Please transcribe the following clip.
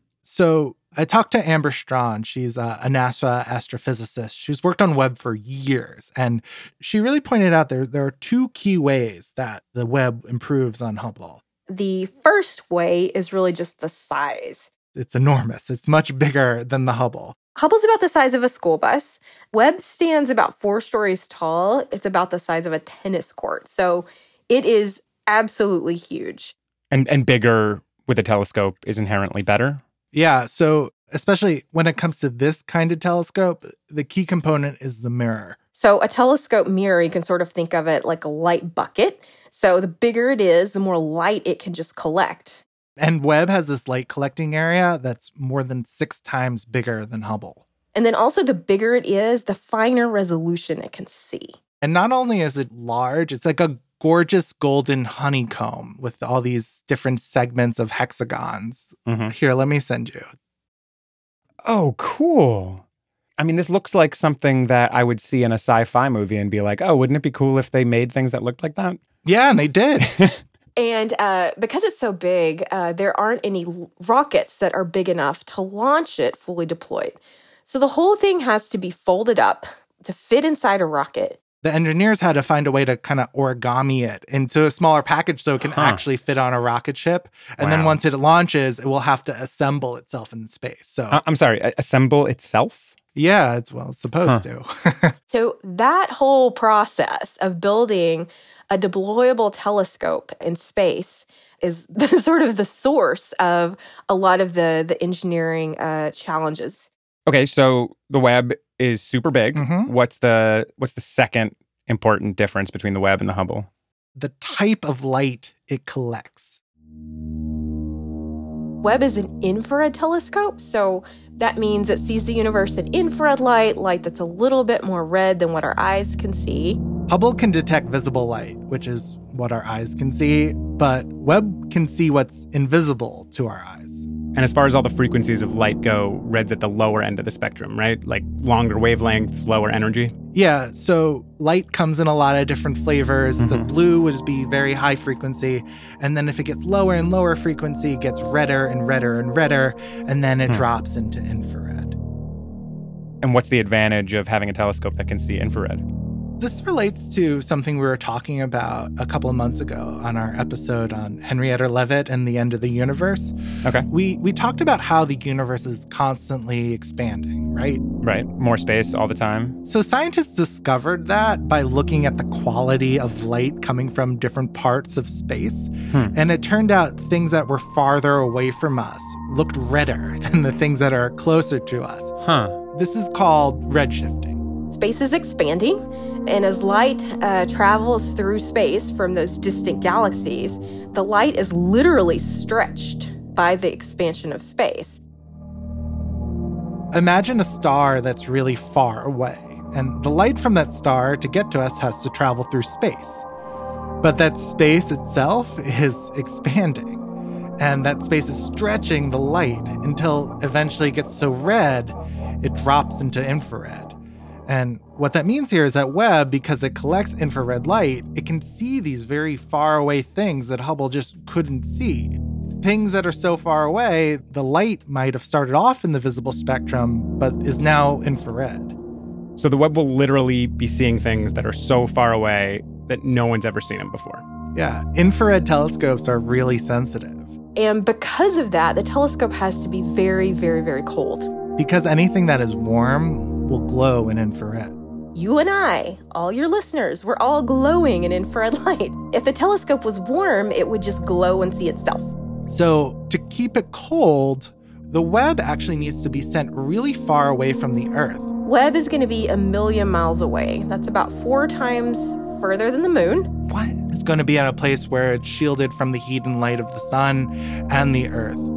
So, I talked to Amber Straughn. She's a, a, NASA astrophysicist. She's worked on Webb for years, and she really pointed out there there are two key ways that the Webb improves on Hubble. The first way is really just the size. It's enormous. It's much bigger than the Hubble. Hubble's about the size of a school bus. Webb stands about four stories tall. It's about the size of a tennis court. So it is absolutely huge. And and bigger with a telescope is inherently better. Yeah. So especially when it comes to this kind of telescope, the key component is the mirror. So a telescope mirror, you can sort of think of it like a light bucket. So the bigger it is, the more light it can just collect. And Webb has this light collecting area that's more than six times bigger than Hubble. And then also, the bigger it is, the finer resolution it can see. And not only is it large, it's like a gorgeous golden honeycomb with all these different segments of hexagons. Mm-hmm. Here, let me send you. Oh, cool. I mean, this looks like something that I would see in a sci fi movie and be like, oh, wouldn't it be cool if they made things that looked like that? Yeah, and they did. And uh, because it's so big, uh, there aren't any rockets that are big enough to launch it fully deployed. So the whole thing has to be folded up to fit inside a rocket. The engineers had to find a way to kind of origami it into a smaller package so it can Huh. actually fit on a rocket ship. And then once it launches, it will have to assemble itself in space. So, Uh, I'm sorry, assemble itself? yeah, it's well, it's supposed to. So that whole process of building a deployable telescope in space is the, sort of the source of a lot of the the engineering uh, challenges. Okay, so the Webb is super big. Mhm. What's the what's the second important difference between the Webb and the Hubble? the type of light it collects. Webb is an infrared telescope, so that means it sees the universe in infrared light, light that's a little bit more red than what our eyes can see. Hubble can detect visible light, which is what our eyes can see, but Webb can see what's invisible to our eyes. And as far as all the frequencies of light go, red's at the lower end of the spectrum, right? Like longer wavelengths, lower energy. Yeah, so light comes in a lot of different flavors. So Mhm. blue would be very high frequency, and then if it gets lower and lower frequency, it gets redder and redder and redder, and then it Hmm. drops into infrared. And what's the advantage of having a telescope that can see infrared? This relates to something we were talking about a couple of months ago on our episode on Henrietta Leavitt and the end of the universe. Okay. We we talked about how the universe is constantly expanding, right? Right. More space all the time. So scientists discovered that by looking at the quality of light coming from different parts of space. Hmm. And it turned out things that were farther away from us looked redder than the things that are closer to us. Huh. This is called redshifting. Space is expanding, and as light uh, travels through space from those distant galaxies, the light is literally stretched by the expansion of space. Imagine a star that's really far away, and the light from that star to get to us has to travel through space. But that space itself is expanding, and that space is stretching the light until eventually it gets so red it drops into infrared. And what that means here is that Webb, because it collects infrared light, it can see these very far away things that Hubble just couldn't see. Things that are so far away, the light might have started off in the visible spectrum, but is now infrared. So the Webb will literally be seeing things that are so far away that no one's ever seen them before. Yeah, infrared telescopes are really sensitive And because of that, the telescope has to be very, very, very cold. because anything that is warm will glow in infrared. You and I, all your listeners, we're all glowing in infrared light. If the telescope was warm, it would just glow and see itself. So, to keep it cold, the Webb actually needs to be sent really far away from the Earth. Webb is going to be a million miles away. That's about four times further than the moon. What? It's going to be at a place where it's shielded from the heat and light of the sun and the Earth.